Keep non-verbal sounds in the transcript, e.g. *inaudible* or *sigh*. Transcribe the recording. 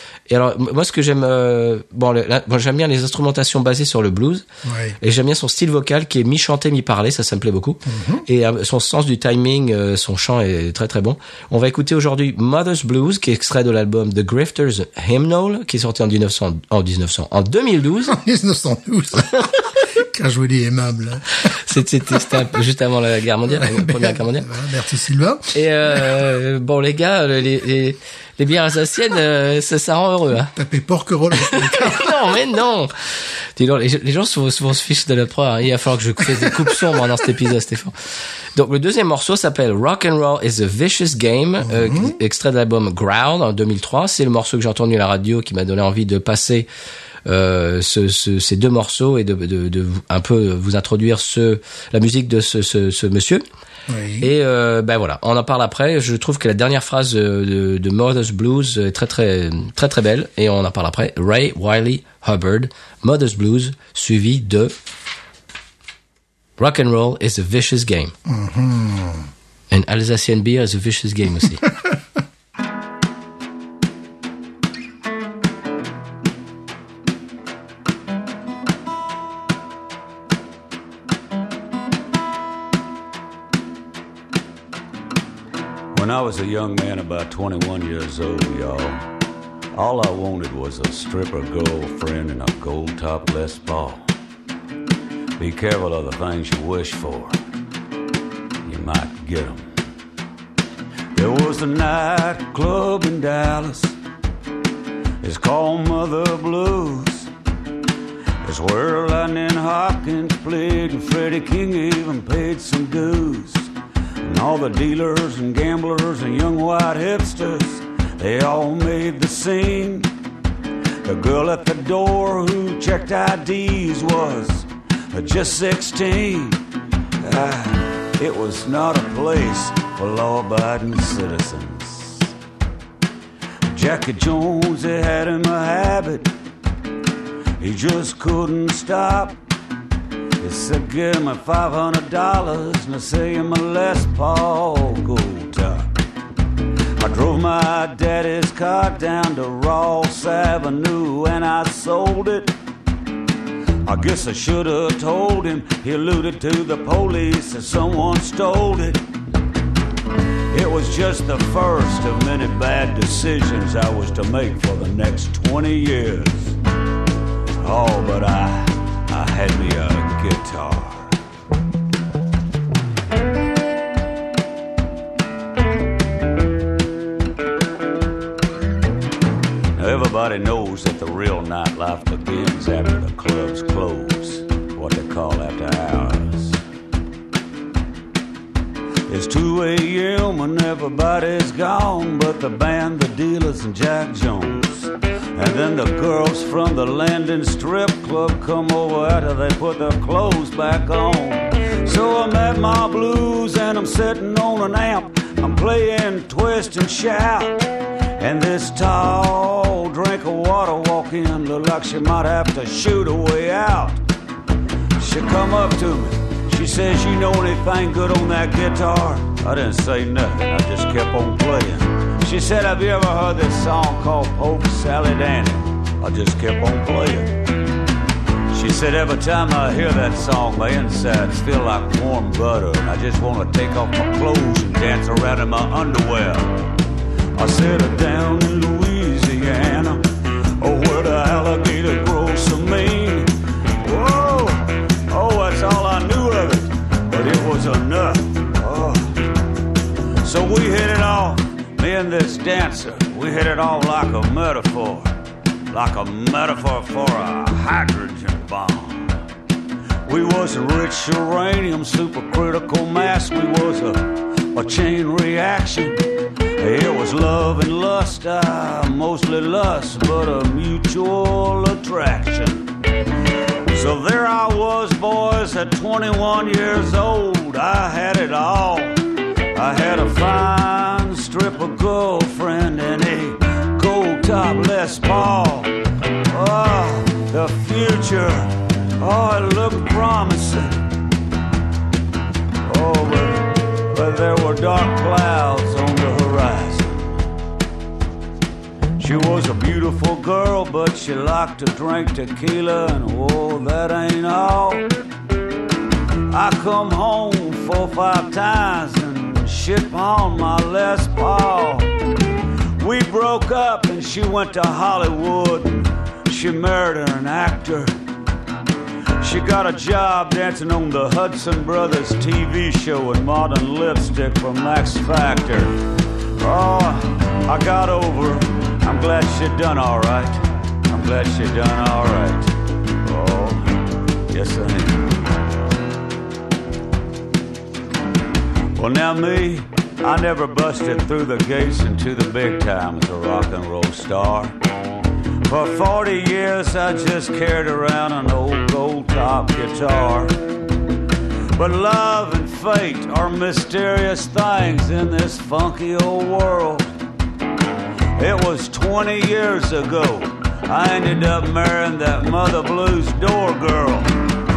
Et alors, m- moi, ce que j'aime, euh, bon, le- la- moi, j'aime bien les instrumentations basées sur le blues. Ouais. Et j'aime bien son style vocal qui est mi-chanté, mi-parlé, ça, ça me plaît beaucoup. Et euh, son sens du timing, euh, son chant est très très bon. On va écouter aujourd'hui Mother's Blues, qui est extrait de l'album The Grifters Hymnal, qui est sorti en 1900, en 1900, en 2012. 1912. *laughs* Quand je vous dis aimable. hein. C'était- C'était c'était un peu juste avant la guerre mondiale, *laughs* la première guerre mondiale. Voilà, Berthe Silva. Et euh, bon, les gars, les, les, les bières alsaciennes, euh, ça, ça rend heureux, hein. *laughs* Tapez Porquerolles. non, mais non Dis donc, les, les gens souvent, souvent se fichent de la preuve. hein. Il va falloir que je fasse des coupes sombres dans cet épisode, Stéphane. Donc, le deuxième morceau s'appelle Rock and Roll is a Vicious Game, euh, extrait de l'album Ground en 2003. C'est le morceau que j'ai entendu à la radio qui m'a donné envie de passer euh, ce- ce- ces deux morceaux et de, de- de vous- un peu vous introduire ce, la musique de ce, ce- ce monsieur. oui. Et euh, ben voilà, on en parle après. Je trouve que la dernière phrase euh, de, de Mother's Blues est très très très très belle et on en parle après. Ray Wiley Hubbard, Mother's Blues, suivi de Rock and Roll is a vicious game. And Alsacian beer is a vicious game aussi. When I was a young man, about 21 years old, y'all, all I wanted was a stripper girlfriend and a gold top Les Paul. Be careful of the things you wish for. You might get 'em. There was a nightclub in Dallas. It's called Mother Blues. It's where Lightning Hawkins played and Freddie King even paid some dues. And all the dealers and gamblers and young white hipsters, they all made the scene. The girl at the door who checked IDs was just 16. Ah, it was not a place for law abiding citizens. Jackie Jones, they had him a habit he just couldn't stop. He said, Give me five hundred dollars and I will sell you my Les Paul gold top. I drove my daddy's car down to Ross Avenue and I sold it. I guess I should have told him. He alluded to the police that someone stole it. It was just the first of many bad decisions I was to make for the next 20 years. Oh, but I, I had me a guitar. Now, Everybody knows that the real nightlife begins after the clubs close, what they call after hours. It's 2 a.m. and everybody's gone but the band, the dealers, and Jack Jones. And then the girls from the Landon Strip Club come over after they put their clothes back on. So I'm at my blues and I'm sitting on an amp. I'm playing twist and shout. And this tall drink of water walk in look like she might have to shoot a way out. She come up to me. She says, "You know anything good on that guitar?" I didn't say nothing. I just kept on playing. She said, "Have you ever heard this song called Pope Sally Danny?" I just kept on playing. She said, "Every time I hear that song, my insides feel like warm butter, and I just want to take off my clothes and dance around in my underwear." I settled down in Louisiana, oh where the alligator grows so mean. Whoa! Oh, that's all I knew of it, but it was enough. Oh. So we hit it off, me and this dancer. We hit it off like a metaphor, like a metaphor for a hydrogen bomb. We was a rich uranium supercritical mass. We was a, a chain reaction. It was love and lust, uh, mostly lust, but a mutual attraction. So there I was, boys, at 21 years old. I had it all. I had a fine stripper girlfriend and a gold top Les Paul. Oh, the future. Oh, it looked promising. Oh, but, but there were dark clouds on the horizon. She was a beautiful girl, but she liked to drink tequila, and oh, that ain't all. I come home four or five times and ship on my Les Paul. We broke up and she went to Hollywood. She married an actor. She got a job dancing on the Hudson Brothers TV show in modern lipstick from Max Factor. Oh, I got over her. I'm glad she done alright. I'm glad she done alright. Oh, yes I am. Well now me, I never busted through the gates into the big time as a rock and roll star. For 40 years I just carried around an old gold top guitar. But love and fate are mysterious things in this funky old world. It was 20 years ago I ended up marrying that mother blues door girl.